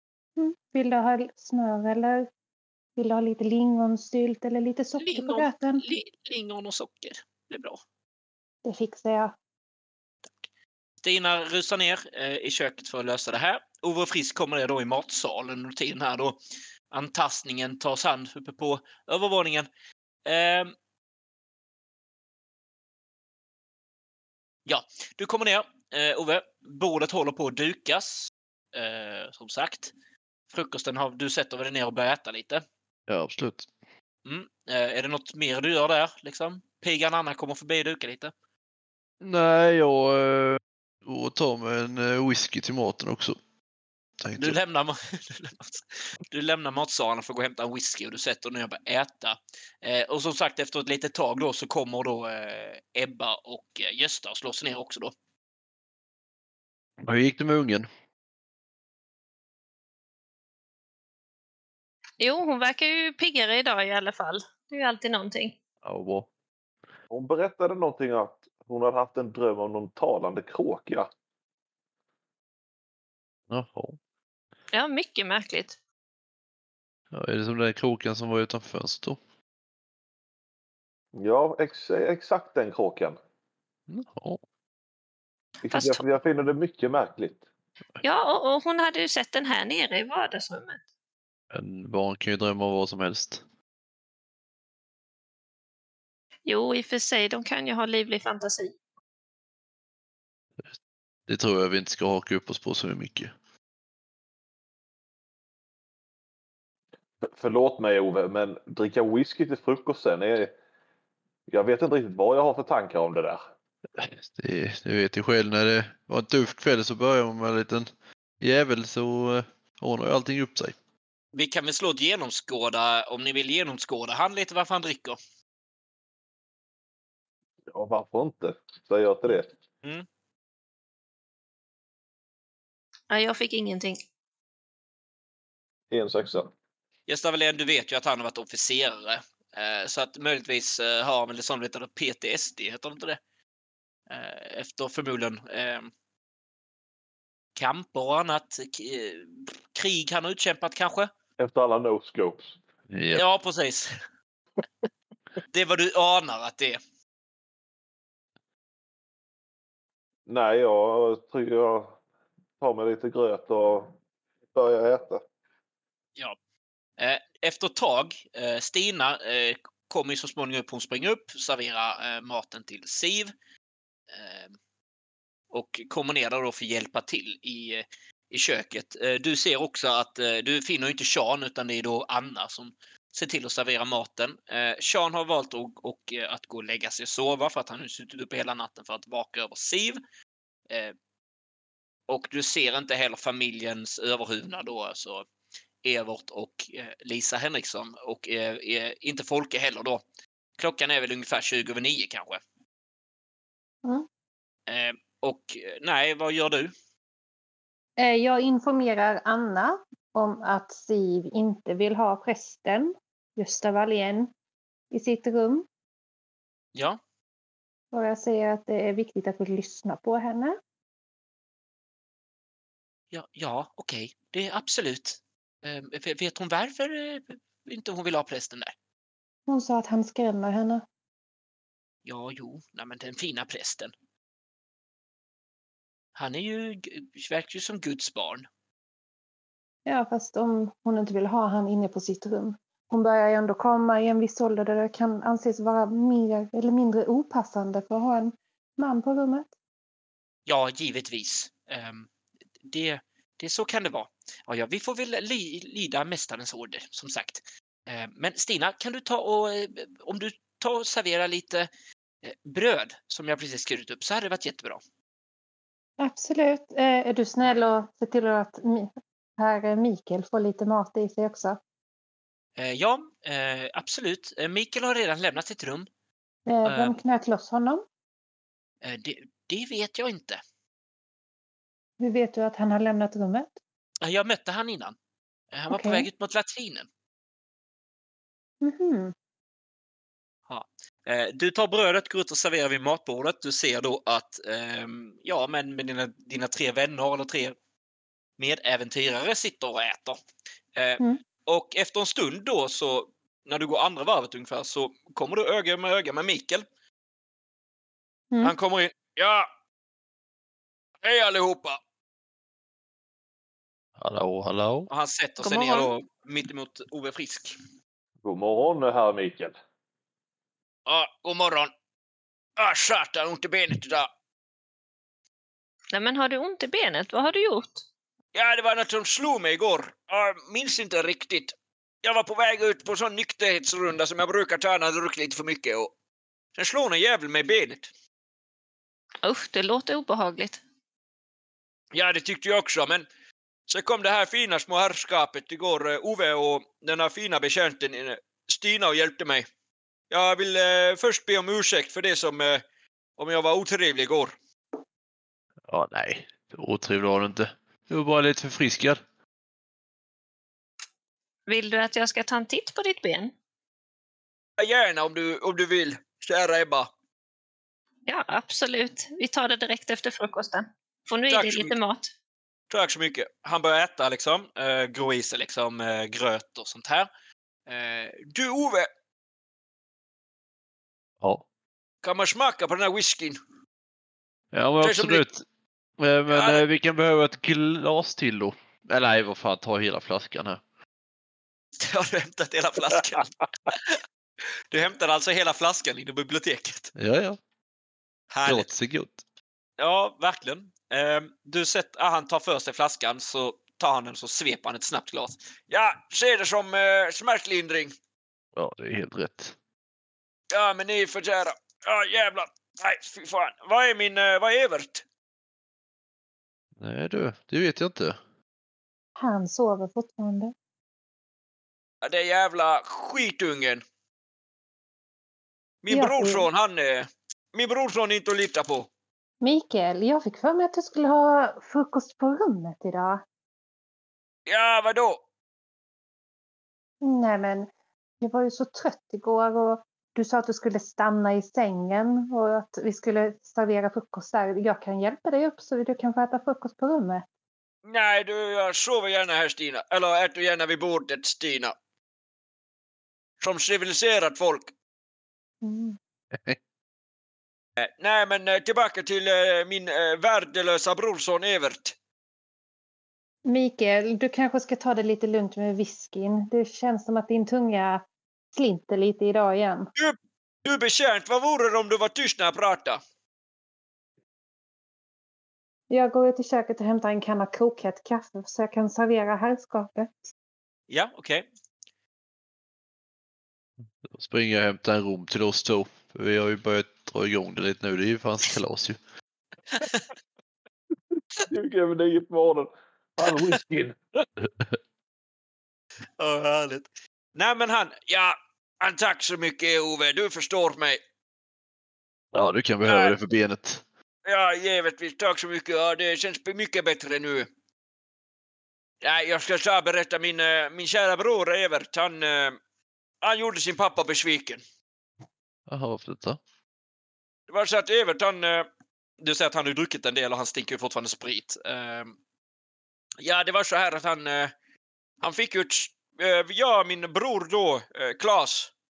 Mm. Vill du ha smör eller vill du ha lite lingonsylt eller lite socker på Lingon, gröten? li, lingon och socker. Det är bra. Det fixar jag. Stina rusar ner eh, i köket för att lösa det här. Ove Frisk kommer ner då i matsalen under tiden här då. Antastningen tas hand uppe på övervåningen. Ehm. ja, du kommer ner. Eh, Ove, bordet håller på att dukas. Eh, som sagt. Frukosten har du sätter dig ner och börjar äta lite. Ja, absolut. Mm. Eh, är det något mer du gör där? Liksom? Pigan Anna kommer förbi och dukar lite. Nej, jag eh, och tar mig en eh, whisky till maten också. Du lämnar, du lämnar, du lämnar matsalen för att gå och hämta en whisky och du sätter dig ner och börjar äta. Eh, och som sagt, efter ett litet tag då så kommer då eh, Ebba och eh, Gösta och slår sig ner också då. Hur gick det med ungen? Jo, hon verkar ju piggare idag i alla fall. Det är ju alltid någonting. Ja, bra. Hon berättade någonting att hon hade haft en dröm om någon talande kråka. Jaha. Ja, mycket märkligt. Ja, är det som den där kråkan som var utanför fönstret då? Ja, ex exakt den kråkan. Jaha. Fast- jag, jag finner det mycket märkligt. Ja, och, och hon hade ju sett den här nere i vardagsrummet. En barn kan ju drömma om vad som helst. Jo, i och för sig, de kan ju ha livlig fantasi. Det tror jag vi inte ska haka upp oss på så mycket. För- Förlåt mig Ove, men dricka whisky till frukosten är... Jag vet inte riktigt vad jag har för tankar om det där. Det, det vet ju själv när det var en tuff kväll så börjar man med en liten jävel så eh, ordnar ju allting upp sig. Vi kan väl slå ett genomskåda om ni vill genomskåda han lite varför han dricker. Ja, varför inte? Säger jag till det. Ja, jag fick ingenting. En sexa. Gösta Wallén, du vet ju att han har varit officerare. Eh, så att möjligtvis eh, har han väl sån lite PTSD, heter det inte det? Eh, efter förmodligen eh, kamper och annat. Krig han har utkämpat kanske? Efter alla no-scopes. Japp. Ja, precis. Det är vad du anar att det är. Nej, jag tror jag tar mig lite gröt och börjar äta. Ja. Eh, efter ett tag, eh, Stina eh, kommer ju så småningom upp, hon springer upp, serverar maten till Siv. Och kommer ner där då för att hjälpa till i, i köket. Du ser också att du finner inte Sean utan det är då Anna som ser till att servera maten. Eh, Sean har valt att, och, eh, att gå och lägga sig och sova för att han har suttit uppe hela natten för att vaka över Siv. Eh, Och du ser inte heller familjens överhuvudna då, alltså Evert och eh, Lisa Henriksson och eh, eh, inte Folke heller då. Klockan är väl ungefär 20 över 9 kanske. Mm. Och nej, vad gör du? Jag informerar Anna om att Siv inte vill ha prästen, Gösta Wallén, i sitt rum. Ja, Och jag säger att det är viktigt att vi lyssnar på henne. ja, ja okej, det är absolut. Eh, vet hon varför eh, inte hon vill ha prästen där? Hon sa att han skrämmer henne. Ja, jo, nej, men den fina prästen. Han är ju, verkar ju som Guds barn. Ja, fast om hon inte vill ha han inne på sitt rum. Hon börjar ändå komma i en viss ålder där det kan anses vara mer eller mindre opassande för att ha en man på rummet. Ja, givetvis. Ehm, det, det så kan det vara. Ja, vi får väl li, lyda mästarens order, som sagt. Ehm, men Stina, kan du ta och, eh, om du tar och serverar lite eh, bröd som jag precis skurit upp så hade det varit jättebra. Absolut. Eh, Är du snäll och ser till att herr Mikael får lite mat i sig också? Eh, ja, eh, absolut. Eh, Mikael har redan lämnat sitt rum. Vem knöt loss honom? Det, det vet jag inte. Hur vet du att han har lämnat rummet? Jag mötte han innan. Han var på väg ut mot latrinen. Mhm. Eh, Du tar brödet, går ut och serverar vid matbordet. Du ser då att, ehm, ja, men med dina, dina tre vänner eller tre medäventyrare sitter och äter. Mm. Och efter en stund då så, när du går andra varvet ungefär, så kommer du öga med öga med Mikael. Mm. Han kommer in. Ja! Hej allihopa! Hallå, hallå. Och han sätter God sig ner morgon. då mitt emot Ove Frisk. God morgon herr Mikael. Ja, god morgon. Ah, satan, ont i benet idag. Nej, men har du ont i benet? Vad har du gjort? Ja, det var något som slog mig igår. Jag minns inte riktigt. Jag var på väg ut på en sån nykterhetsrunda som jag brukar ta när jag druckit lite för mycket och sen slår en jävel mig i benet. Usch, det låter obehagligt. Ja, det tyckte jag också, men så kom det här fina små herrskapet igår, eh, Ove och den här fina betjänten eh, Stina och hjälpte mig. Jag vill eh, först be om ursäkt för det som, eh, om jag var otrevlig igår. Ja, nej. Otrevlig var du inte. Du var bara lite förfriskad. Vill du att jag ska ta en titt på ditt ben? Gärna om du, om du vill, kära Ebba. Ja, absolut. Vi tar det direkt efter frukosten. Får nu i dig lite mat. Tack så mycket. Han börjar äta liksom, eh, grå i sig liksom, eh, gröt och sånt här. Eh, du Ove, Ja. kan man smaka på den här whiskyn? Ja, men absolut. Eh, Men Ja, eh, vi kan behöva ett glas till då. Eller nej, vad fan, ta hela flaskan här. Har du hämtat hela flaskan? du hämtade alltså hela flaskan i biblioteket? Ja, ja. Härligt. Gott. Ja, verkligen. Eh, du sett, ah, han tar för sig flaskan så tar han den så sveper han ett snabbt glas. Ja, se det som eh, smärtlindring. Ja, det är helt rätt. Ja, men ni är för kära. Ja, jävlar. Nej, fy fan. Vad är min, eh, vad är Evert? Nej du, det vet jag inte. Han sover fortfarande. Ja, det är jävla skitungen. Min brorson, han är... Min brorson är inte att lita på. Mikael, jag fick för mig att du skulle ha frukost på rummet idag. Ja, vadå? Nej men, jag var ju så trött igår och du sa att du skulle stanna i sängen och att vi skulle servera frukost där. Jag kan hjälpa dig upp så du kan få äta frukost på rummet. Nej, du, jag sover gärna här, Stina. Eller äter gärna vid bordet, Stina. Som civiliserat folk. Mm. Eh, Nej, men eh, tillbaka till eh, min eh, värdelösa brorson Evert. Mikael, du kanske ska ta det lite lugnt med whiskyn. Det känns som att din tunga slinter lite idag igen. Du betjänt, vad vore det om du var tyst när jag pratade? Jag går ut i köket och hämtar en kanna kokhett kaffe så jag kan servera herrskapet. Ja, okej. Då springer jag och hämtar en rom till oss två. Vi har ju börjat dra igång det lite nu. Det är ju fans kalas ju. 20 över 9 på morgonen. Han whiskyn. Ja, härligt. Nej, men han, ja, han, tack så mycket Ove, du förstår mig. Ja, du kan behöva det för benet. Ja, givetvis, tack så mycket. Ja, det känns mycket bättre nu. Ja, jag ska så berätta, min, eh, min kära bror Evert, han, eh, han gjorde sin pappa besviken. Jaha, varför detta? Det var så att Evert, han, eh, du säger att han har druckit en del och han stinker ju fortfarande sprit. Eh, Ja, det var så här att han, han fick ju ett, Eh, jag min bror då, eh, Klas